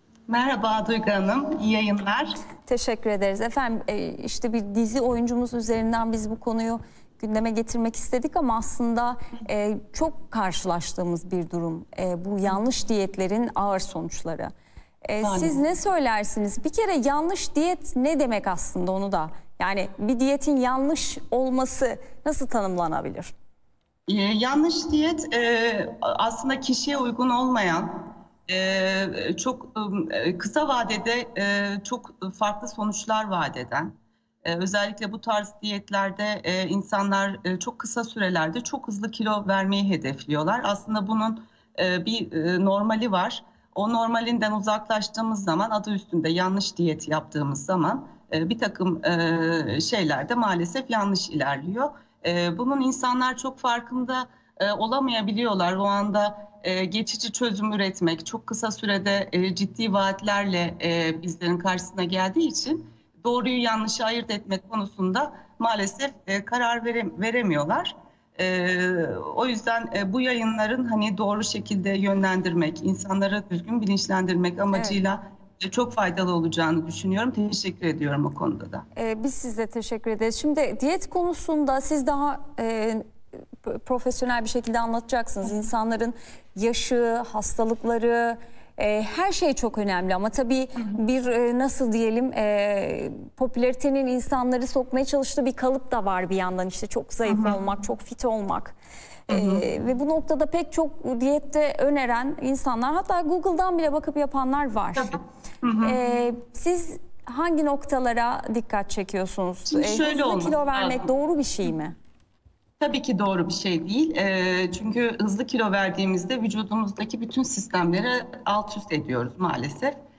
Merhaba Duygu Hanım, iyi yayınlar. Teşekkür ederiz. Efendim e, işte bir dizi oyuncumuz üzerinden biz bu konuyu gündeme getirmek istedik ama aslında e, çok karşılaştığımız bir durum. E, bu yanlış diyetlerin ağır sonuçları. E, siz ne söylersiniz? Bir kere yanlış diyet ne demek aslında onu da yani bir diyetin yanlış olması nasıl tanımlanabilir? Ee, yanlış diyet e, aslında kişiye uygun olmayan, e, çok e, kısa vadede e, çok farklı sonuçlar vaat eden, e, özellikle bu tarz diyetlerde e, insanlar e, çok kısa sürelerde çok hızlı kilo vermeyi hedefliyorlar. Aslında bunun e, bir e, normali var. O normalinden uzaklaştığımız zaman adı üstünde yanlış diyet yaptığımız zaman e, bir takım e, şeyler de maalesef yanlış ilerliyor. E, bunun insanlar çok farkında olamayabiliyorlar. O anda geçici çözüm üretmek çok kısa sürede ciddi vaatlerle bizlerin karşısına geldiği için doğruyu yanlışı ayırt etmek konusunda maalesef karar veremiyorlar. o yüzden bu yayınların hani doğru şekilde yönlendirmek, insanları düzgün bilinçlendirmek amacıyla evet çok faydalı olacağını düşünüyorum. Teşekkür ediyorum o konuda da. Ee, biz size teşekkür ederiz. Şimdi diyet konusunda siz daha e, profesyonel bir şekilde anlatacaksınız. İnsanların yaşı, hastalıkları, e, her şey çok önemli ama tabii bir e, nasıl diyelim e, popülaritenin insanları sokmaya çalıştığı bir kalıp da var bir yandan işte çok zayıf olmak, çok fit olmak. Hı hı. Ee, ve bu noktada pek çok diyette öneren insanlar hatta Google'dan bile bakıp yapanlar var. Hı hı. Ee, siz hangi noktalara dikkat çekiyorsunuz? Şimdi şöyle hızlı kilo vermek doğru bir şey mi? Tabii ki doğru bir şey değil. E, çünkü hızlı kilo verdiğimizde vücudumuzdaki bütün sistemleri alt üst ediyoruz maalesef.